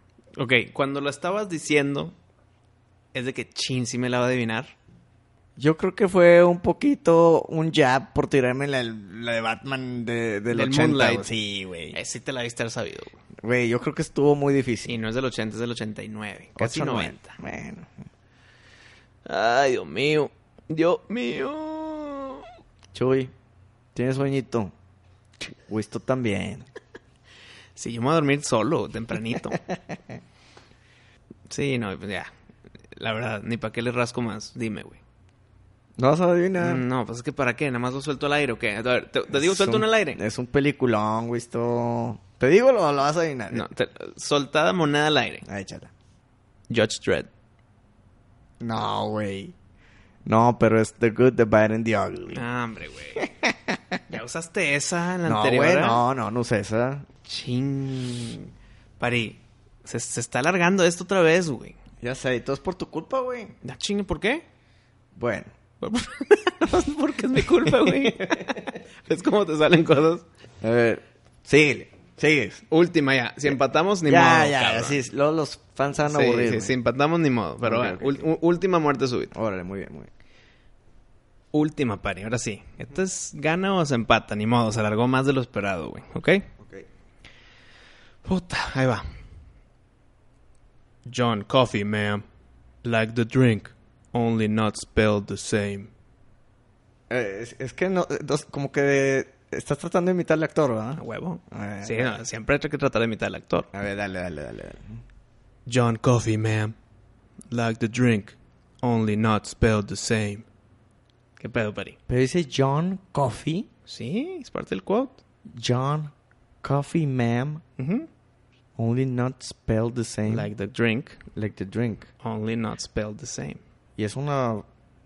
Ok, cuando lo estabas diciendo, es de que ching, sí me la va a adivinar. Yo creo que fue un poquito un jab por tirarme la, la de Batman de, del, Del 80. Moonlight. güey. Sí, güey. Eh, sí te la viste haber sabido, güey. Güey, yo creo que estuvo muy difícil. Y no es del 80, es del 89. Casi Ocho, 90. nueve. Bueno. Ay, Dios mío. Dios mío. Chuy, ¿tienes sueñito? Wisto también. Sí, yo me voy a dormir solo, tempranito. sí, no, pues ya. La verdad, ni para qué le rasco más. Dime, güey. No vas a adivinar. No, pues es que para qué, nada más lo suelto al aire o qué. A ver, te, te digo, Es suelto un- uno al aire. Es un peliculón, Wisto. Te digo, lo, lo vas a adivinar. No, te- soltada moneda al aire. Ah, échala. Judge Dredd. No, güey. No, pero es The Good, The Bad and The Ugly. Ah, hombre, güey. Ya usaste esa en la no, anterior. güey, ¿verdad? no, no, no usé esa. Ching. Pari, se, se está alargando esto otra vez, güey. Ya sé, y todo es por tu culpa, güey. Ya chingue, ¿por qué? Bueno, Porque es mi culpa, güey. ¿Ves cómo te salen cosas? a ver, síguele, sigues. Última ya. Si empatamos, ni ya, modo. ya, cabrón. así es. Luego los fans se van a Sí, aburrir. sí, güey. si empatamos, ni modo. Pero Ok, bueno, ok. ul- u- última muerte súbita. Órale, muy bien, muy bien. Última pari, ahora sí. Esto es gana o se empata, ni modo. Se alargó más de lo esperado, güey. ¿Ok? Puta, ahí va. John Coffee, ma'am. Like the drink, only not spelled the same. Eh, es, es que no, eh, dos- como que de- estás tratando de imitar al actor, ¿A ¿verdad? huevo? Ah, Sí, no, siempre hay que tratar de imitar al actor. A ver, dale, dale, dale. dale. John Coffee, ma'am. Like the drink, only not spelled the same. ¿Qué pedo, Pari? Pero dice John Coffee. Sí, es parte del quote. John Coffee, ma'am. Only not spelled the same. Like the drink, like the drink. only not spelled the same. Y es una.